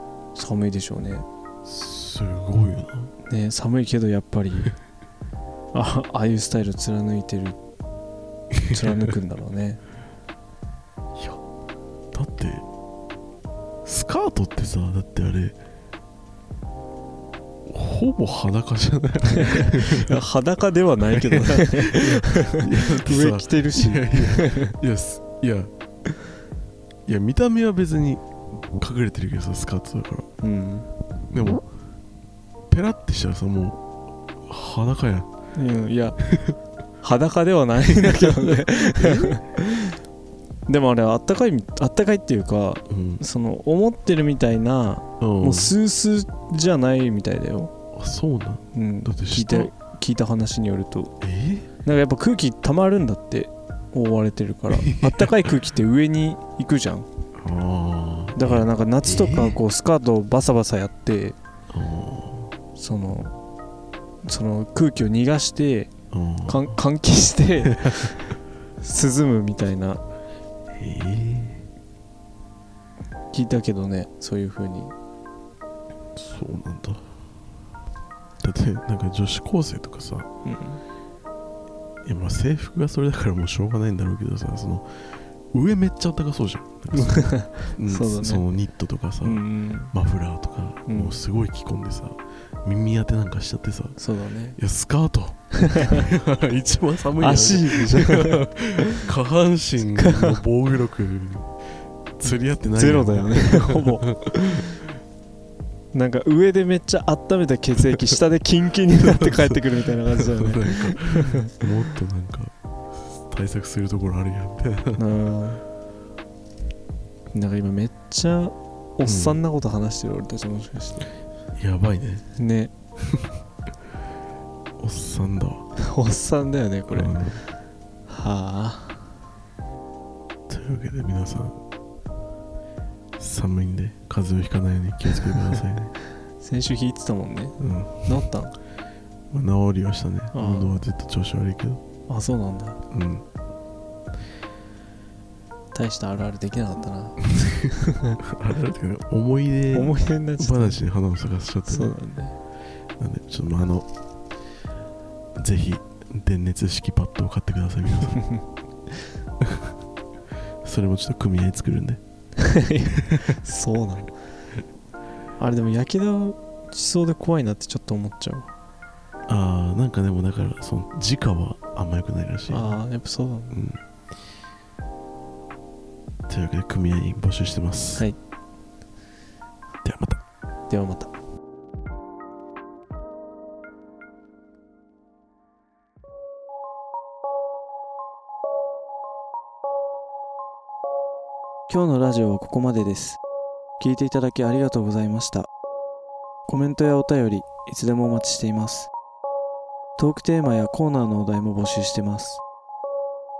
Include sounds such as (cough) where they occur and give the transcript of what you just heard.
寒いでしょうねすごいよなね寒いけどやっぱ (laughs) りあああいうスタイル貫いてる貫くんだろう (laughs) ねだってスカートってさだってあれほぼ裸じゃ (laughs) ない裸ではないけ (laughs) どいやだってさ上着てるしいやいやいやすいやいや見た目は別に隠れてるけどさスカートだからうん、でもペラってしたらさもう裸やんうん、いや裸ではないんだけどね (laughs) でもあれあったかいあったかいっていうかうんその思ってるみたいな、ももうスースーじゃないみたいだよ、あそうなんうん、だっ聞てい下て聞いた話によるとえなんかやっぱ空気溜まるんだって覆われてる (laughs) からあったかい空気って上に行くじゃんああだからなんか夏とえかーこうスカートをバサバサやってあーそのその空気を逃がしてあーかん換気して涼むみたいなええ聞いたけどねそういう風にそうなんだだってなんか女子高生とかさいやまあ制服がそれだからもうしょうがないんだろうけどさその上めっちゃ高そうじゃんなんか (laughs) そのうんそうだねそのニットとかさ、うんマフラーとか、うんもうすごい着込んでさ耳当てなんかしちゃってさそうだねいやスカート (laughs) 一番寒いやん足 (laughs) 下半身の防御力釣り合ってな (laughs) いゼロだよねほぼなんか上でめっちゃ温めた血液下でキンキンになって帰ってくるみたいな感じだよな (laughs) んかねもっとなんか対策するところあるやん (laughs) みたいなうんなんか今めっちゃおっさんなこと話してる、俺たちもしかしてやばいねねおっさんだわおっさんだよねこれ、うんはあというわけで皆さん寒いんで風邪をひかないように気をつけてくださいね、 (laughs) 先週弾いてたもんねうん治ったんまあ、治りはしたねああ喉はずっと調子悪いけどあそうなんだうん大したあるあるできなかったなあれだけど思い出思い出になっちゃっ話に花を咲かせちゃったてそうねだねなんでちょっとまああのぜひ電熱式パッドを買ってください皆 (laughs) さんそれもちょっと組合作るんでそうなのあれでもやけどしそうで怖いなってちょっと思っちゃうわああなんかでもだからその時価はあんま良くないらしいああやっぱそうだねうんというわけで組合員募集してますはいではまたではまた今日のラジオはここまでです聞いていただきありがとうございましたコメントやお便りいつでもお待ちしていますトークテーマやコーナーのお題も募集してます